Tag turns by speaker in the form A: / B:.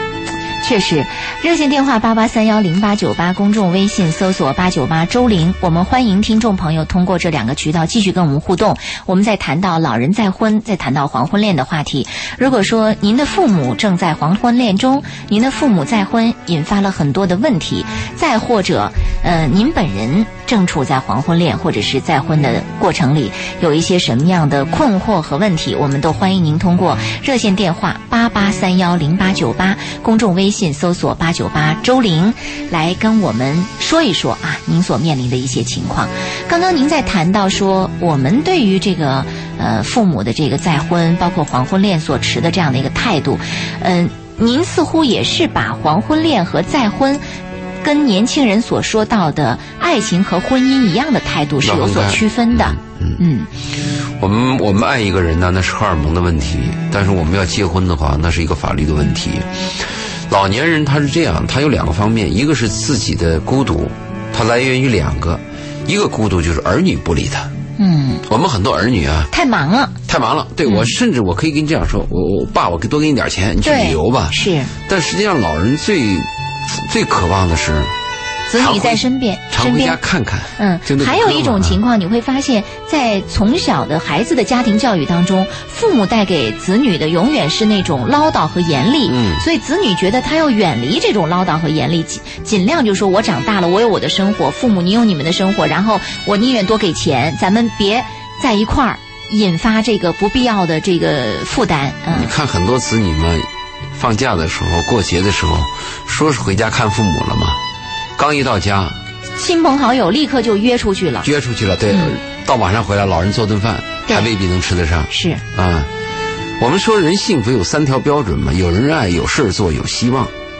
A: 确实，热线电话八八三幺零八九八，公众微信搜索八九八周玲，我们欢迎听众朋友通过这两个渠道继续跟我们互动。我们在谈到老人再婚，在谈到黄昏恋的话题。如果说您的父母正在黄昏恋中，您的父母再婚引发了很多的问题，再或者呃，您本人正处在黄昏恋或者是再婚的过程里，有一些什么样的困惑和问题，我们都欢迎您通过热线电话八八三幺零八九八，公众微信搜索八九八周玲，来跟我们说一说啊，您所面临的一些情况。刚刚您在谈到说，我们对于这个呃父母的这个再婚，包括黄昏恋所持的这样的一个态度，嗯、您似乎也是把黄昏恋和再婚。跟年轻人所说到的爱情和婚姻一样的态度是有所区分的，嗯，
B: 我们我们爱一个人呢，那是荷尔蒙的问题；但是我们要结婚的话，那是一个法律的问题。老年人他是这样，他有两个方面，一个是自己的孤独，它来源于两个，一个孤独就是儿女不理他。
A: 嗯，
B: 我们很多儿女啊，
A: 太忙了，
B: 太忙了，
A: 嗯
B: 对我甚至我可以跟你这样说，我我爸，我多给你点钱，你去
A: 对
B: 旅游吧。
A: 是
B: 但实际上，老人最最渴望的是
A: 子
B: 常
A: 女
B: 回
A: 在身边，
B: 常
A: 身
B: 回家
A: 边。
B: 看看。
A: 嗯
B: 就，那个
A: 还有一种情
B: 哥们儿啊，
A: 况，你会发现在从小的孩子的家庭教育当中，父母带给子女的永远是那种唠叨和严厉，
B: 嗯
A: 所以子女觉得他要远离这种唠叨和严厉，尽尽量就说我长大了，我有我的生活，父母你有你们的生活，然后我宁愿多给钱，咱们别在一块儿引发这个不必要的这个负担，
B: 你
A: 嗯，
B: 看很多子女们放假的时候、过节的时候，说是回家看父母了嘛，刚一到家
A: 亲朋好友立刻就约出去了，
B: 约出去了，对，
A: 嗯
B: 到晚上回来，老人做顿饭
A: 对
B: 还未必能吃得上
A: 是，
B: 啊。我们说人幸福有三条标准嘛，有人爱，有事儿做，有希望。